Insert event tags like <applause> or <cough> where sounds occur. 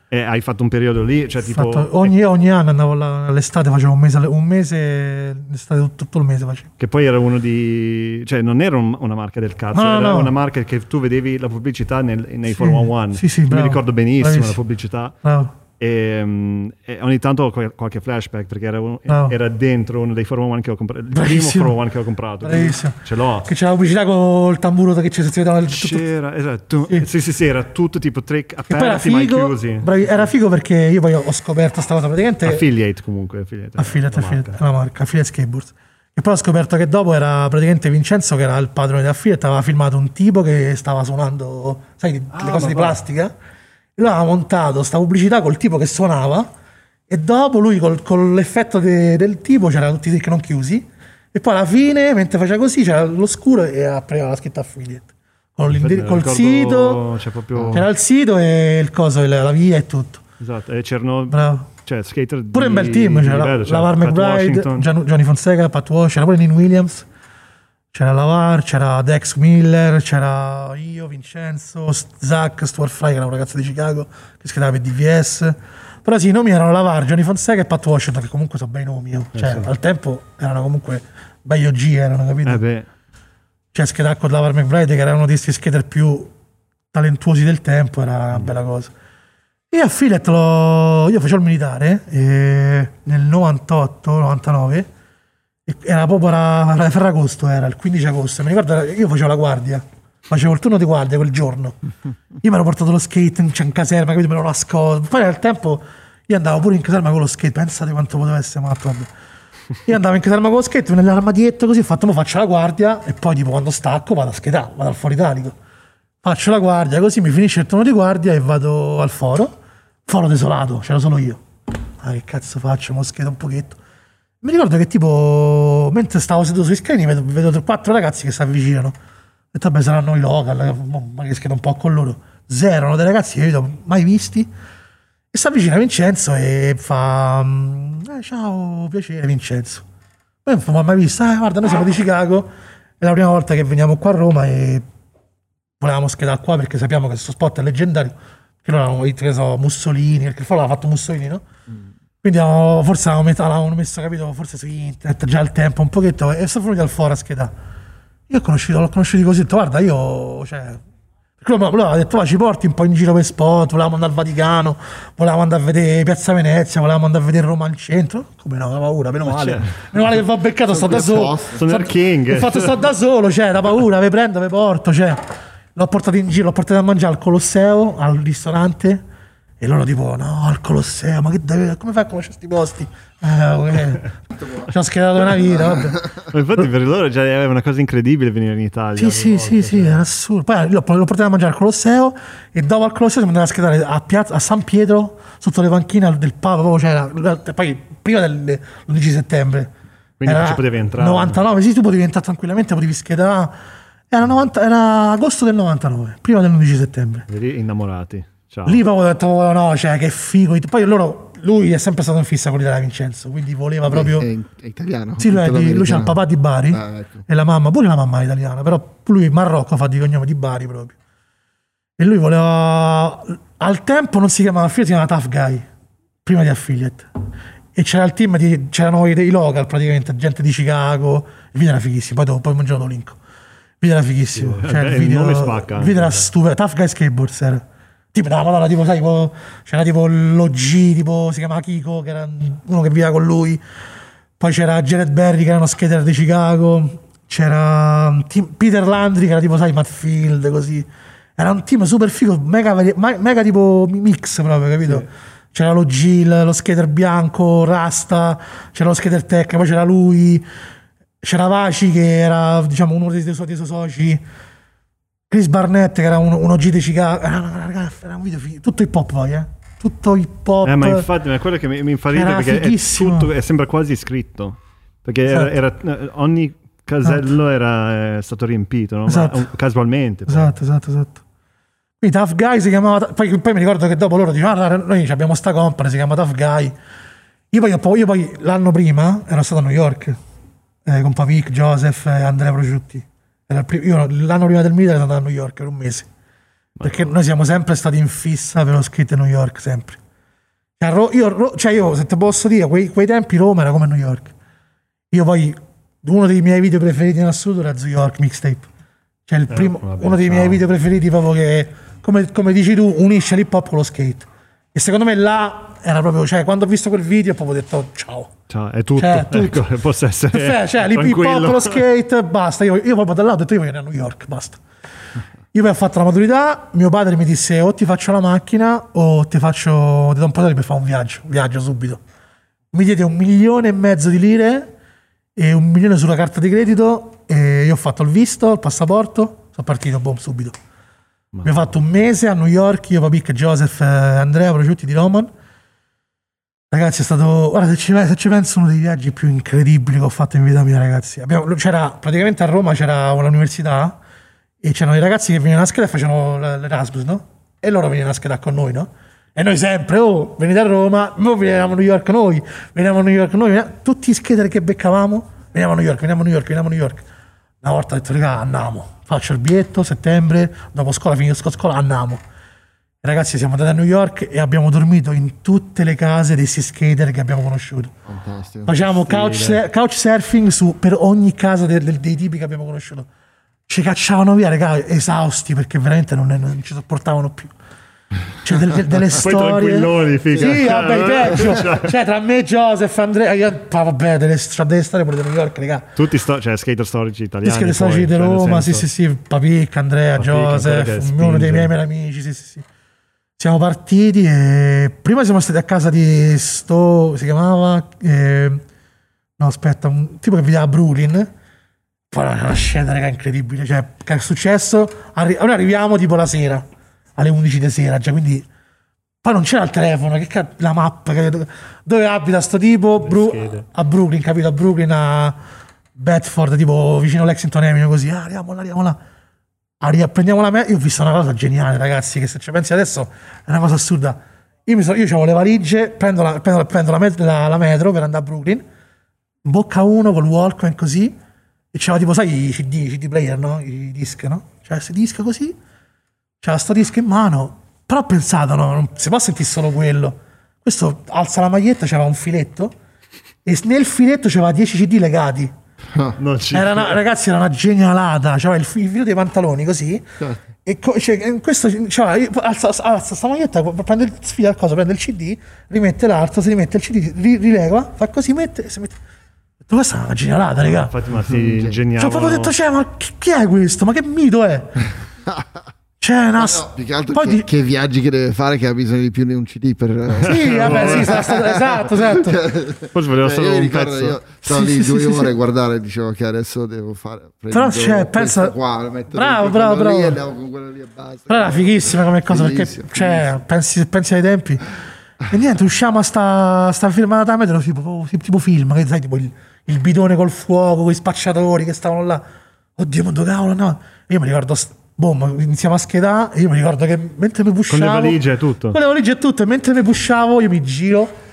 E hai fatto un periodo lì, cioè tipo Fatto- ogni, ogni anno andavo all'estate, facevo un mese, un mese l'estate, tutto, tutto il mese facevo. Che poi era uno di. cioè, non era un- una marca del cazzo, No, era no. una marca che tu vedevi la pubblicità nel- nei Sì, 411. sì, sì, Mi ricordo benissimo Bravissimo. la pubblicità. Bravo. E, mm, e ogni tanto ho qual- qualche flashback perché era, uno- Bravo. era dentro uno dei 411 che ho comprato. Il primo Bravissimo. 411 che ho comprato. Ce l'ho. Che c'era la pubblicità col tamburo che ci si vedeva il tutto. C'era, esatto. Sì. Sì. sì, sì, era tutto tipo trick aperti figo, chiusi. bravi- era figo perché io poi ho scoperto sta cosa praticamente Affiliate comunque. Affiliate, Affiliate, la affiliate, marca. una marca, Affiliate Skateboards. E poi ho scoperto che dopo era praticamente Vincenzo, che era il padrone di Affiliate, aveva filmato un tipo che stava suonando, sai, le Ah, cose ma di va. plastica. Lui aveva montato sta pubblicità col tipo che suonava. E dopo lui, col- con l'effetto de- del tipo, c'erano tutti i trick non chiusi. E poi alla fine, mentre faceva così, c'era l'oscuro e appariva la scritta Affiliate. Con l'indi- Me col sito, proprio. c'era il sito e il coso, il- la via e tutto. Esatto, e c'erano. Bravo. Cioè, skater. Pure di- un bel team, c'era livello, cioè, Lavar McBride, Johnny Fonseca, Pat Walsh, c'era pure Nin Williams, c'era Lavar, c'era Dex Miller, c'era io, Vincenzo, Zach, Stuart Fry, che era un ragazzo di Chicago che schedava per DVS. Però sì, i nomi erano Lavar, Johnny Fonseca e Pat Washington, che comunque sono bei nomi. oh. Cioè, sì. al tempo erano comunque bei OG, erano, capito? Eh beh, Cioè, schedare con Lavar McBride, che era uno dei skater più talentuosi del tempo, era una bella cosa. E a Filet lo- io facevo il militare e nel 98-99, era proprio era, era Ferragosto, era il 15 agosto. Mi ricordo, io facevo la guardia, facevo il turno di guardia quel giorno. Io mi ero portato lo skate cioè, in caserma, capito? Me lo nascosto. Poi nel tempo io andavo pure in caserma con lo skate, pensate quanto poteva essere matto. vabbè. Io andavo in caserma con lo skate, nell'armadietto così, ho fatto, mo faccio la guardia e poi tipo quando stacco vado a skateare, vado al foro italico. Faccio la guardia, così mi finisce il turno di guardia e vado al foro. Foro desolato, c'ero solo io. Ah, che cazzo faccio? Mo skato un pochetto. Mi ricordo che tipo, mentre stavo seduto sui screen, vedo, vedo quattro ragazzi che si avvicinano. Ho detto, vabbè, saranno i local, mo- ma che skato un po' con loro. Zero, erano dei ragazzi che io non ho mai visti. E si avvicina Vincenzo e fa, mm, eh, ciao, piacere Vincenzo. Poi non mi mai visto, ah, guarda, noi siamo di Chicago, è la prima volta che veniamo qua a Roma e volevamo schedare qua perché sappiamo che questo spot è leggendario. Che loro avevano detto, che so, Mussolini, perché il l'aveva fatto Mussolini, no? Quindi avevamo- forse avevamo, met- avevamo messo, capito, forse su internet già al tempo un pochetto e sono venuti al foro a schedare. Io ho conosciuto, l'ho conosciuto così, ho detto, guarda, io, cioè... Lui aveva detto, va, ci porti un po' in giro per spot, volevamo andare al Vaticano, volevamo andare a vedere Piazza Venezia, volevamo andare a vedere Roma al centro. Come no, da paura, meno male. certo. Meno male che va beccato, sto da solo. Sono il king. Infatti sto da solo, cioè, da paura, vi prendo, vi porto, cioè. L'ho portato in giro, l'ho portato a mangiare al Colosseo, al ristorante. E loro tipo, no, al Colosseo, ma che deve, come fai a conoscere questi posti? Eh. <laughs> Ci ho schedato una vita, vabbè. Ma infatti per loro già era una cosa incredibile venire in Italia. Sì, sì, sì, sì, era assurdo. Poi l'ho, l'ho portato a mangiare al Colosseo e dopo al Colosseo siamo andati a schedare a, piazza, a San Pietro, sotto le panchine del Papa, proprio c'era, poi prima dell'11 settembre. Quindi Era ci potevi entrare. 99, sì, tu potevi entrare tranquillamente, potevi schedare. Era, 90 era agosto del 99, prima dell'11 settembre. Lì innamorati. Ciao. Lì proprio ho detto, oh, no, cioè, che figo. Poi loro, lui è sempre stato in fissa con l'Italia Vincenzo, quindi voleva proprio... È, è italiano. Sì, lui, di- lui c'ha il papà di Bari Ah, ecco. e la mamma, pure la mamma è italiana, però lui Marocco fa di cognome di Bari proprio. E lui voleva... Al tempo non si chiamava Affiliate, si chiamava Tough Guy, prima di Affiliate. E c'era il team, di, c'erano i, i local praticamente, gente di Chicago. Il video era fighissimo, poi, dopo, poi un giorno lo linko. Il video era fighissimo. Sì, Cioè, eh, il, il video, nome spacca il video era stupendo. Tough Guy Skateboards era. Tipo, no, madonna, tipo, sai, tipo, c'era tipo l'OG, tipo, si chiamava Kiko, che era uno che viveva con lui. Poi c'era Jared Berry, che era uno skater di Chicago. C'era um, Tim- Peter Landry, che era tipo, sai, Matt Field, così. Era un team super figo, mega, mega tipo mix proprio, capito? C'era lo Gil, lo skater bianco, Rasta, c'era lo skater tech, poi c'era lui, c'era Vaci che era, diciamo, uno dei, dei suoi, dei suoi soci. Chris Barnett, che era uno, uno G di Chicago. Era, una- era un video figo. Tutto hip hop poi, eh. tutto hip hop. Eh, ma infatti, ma è quello che mi, mi Era perché è tutto, è- sembra quasi scritto. Perché era, Esatto. era- eh, ogni casello era eh, stato riempito, no? Ma, Esatto. eh, casualmente. poi. Esatto, esatto, esatto. Quindi Tough Guy si chiamava. Poi, poi mi ricordo che dopo loro dicevano: "Ah, noi abbiamo sta company, si chiama Tough Guy. Io poi, poi- io poi l'anno prima ero stato a New York eh, con Pavic, Joseph e Andrea Prosciutti. Io l'anno prima del militare sono andato a New York per un mese. Perché noi siamo sempre stati in fissa per lo skate a New York, sempre. Cioè, io, cioè io, se ti posso dire, quei, quei tempi Roma era come New York. Io poi, uno dei miei video preferiti in assoluto era New York Mixtape. Cioè, il primo, vabbè, uno dei miei video preferiti proprio che, come, come dici tu, unisce l'hip hop con lo skate. E secondo me là era proprio, cioè, quando ho visto quel video, ho proprio detto ciao. Ciao, è tutto. Cioè, <laughs> tutto. Ecco, posso essere Perfetto, cioè, l'hip hip hop, lo skate, basta. Io, io proprio da là ho detto io voglio andare a New York, basta. Io poi ho fatto la maturità, mio padre mi disse o ti faccio la macchina o ti faccio, ti do un po' di per fare un viaggio, un viaggio subito. Mi diede un milione e mezzo di lire e un milione sulla carta di credito e io ho fatto il visto, il passaporto, sono partito, boom, subito. Abbiamo fatto un mese a New York, io, Papic, Joseph, eh, Andrea, Prosciutti di Roman. Ragazzi, è stato. Guarda, se ci, se ci penso, uno dei viaggi più incredibili che ho fatto in vita mia, ragazzi. Abbiamo- c'era praticamente a Roma c'era un'università e c'erano i ragazzi che venivano a scheda e facevano l'Erasmus, no? E loro venivano a scheda con noi, no? E noi sempre, oh, venite a Roma, noi venivamo a New York noi, venivamo a New York noi, veniamo- tutti i skater che beccavamo, venivamo a New York, venivamo a New York, venivamo a New York. Una volta ho detto, raga, andiamo, faccio il biglietto, settembre, dopo scuola, finisco scuola, andiamo. Ragazzi, siamo andati a New York e abbiamo dormito in tutte le case dei skater che abbiamo conosciuto. Fantastico. Facciamo couch, couch surfing su, per ogni casa del- dei tipi che abbiamo conosciuto. Ci cacciavano via, raga, esausti perché veramente non, non ci sopportavano più. Cioè, delle, delle- <laughs> Poi storie. tranquilloni, figa. Sì, vabbè, peggio. Cioè, Cioè, tra me, Joseph, Andrea, io, vabbè, delle, delle storie pure di New York, raga. Tutti sto- cioè, skater storici italiani. Che storici poi, di cioè, Roma, sì, sì, sì, Papic, Andrea, Papic, Andrea Joseph, uno dei miei miei amici, sì, sì, sì. Siamo partiti e prima siamo stati a casa di sto, si chiamava, eh, no aspetta, un tipo che viveva a Brooklyn, poi una scena raga, incredibile, cioè che è successo, Arri- noi arriviamo tipo la sera, alle 11 di sera, già quindi... Poi non c'era il telefono, che cazzo, la mappa, che- dove abita sto tipo? Bru- a Brooklyn, capito? A Brooklyn, a Bedford, tipo vicino Lexington Avenue, così, ah, arriviamo là, arriviamo là. Arri- prendiamo la metro, io ho visto una cosa geniale, ragazzi, che se ci pensi adesso è una cosa assurda. Io, mi sono, io avevo le valigie, prendo, la, prendo, prendo la, met- la- la metro per andare a Brooklyn, bocca uno col Walkman così, e c'era tipo, sai, i CD, i CD player, no? I disc, no? C'era questo disc così, c'era sto disco in mano, però ho pensato, no, non si può sentire solo quello. Questo alza la maglietta, c'era un filetto, e nel filetto c'era 10 CD legati. Non ci- Era una- ragazzi, era una genialata. C'aveva il, il filo dei pantaloni così. E co- cioè, in questo cioè, io- alza, alza sta maglietta, prende il, sfida il coso, prende il CD, rimette l'altro, si rimette il CD, ri- rilega, fa così, mette, si mette. Detto, Questa è una genialata, raga. Infatti, ma si Cioè, ho proprio detto, cioè, ma chi, chi è questo? Ma che mito è? <laughs> Cioè, una. No, più che altro poi che, di- che viaggi che deve fare che ha bisogno di più di un CD per... eh, Sì, vabbè, sì, <laughs> sarà stato- esatto, esatto. Poi volevo Eh, solo io mi un ricordo, pezzo. io stavo Sì, lì sì, due sì, ore sì. a guardare e dicevo che adesso devo fare Però, prendo cioè, pensa- qua, Bravo, bravo, quello lì, bravo. andiamo con quello lì e basta Però era fighissima come cosa perché Fighissimo, cioè, pensi, pensi ai tempi. E niente, usciamo a sta, sta filmata metro tipo, tipo film, che sai, tipo il, il bidone col fuoco, con i spacciatori che stavano là. Oddio, dove cavolo, no? Io mi ricordo, st- boom, iniziamo a schedare io mi ricordo che mentre mi pushavo... valigie e tutto. Con le valigie e tutto, e mentre mi pushavo io mi giro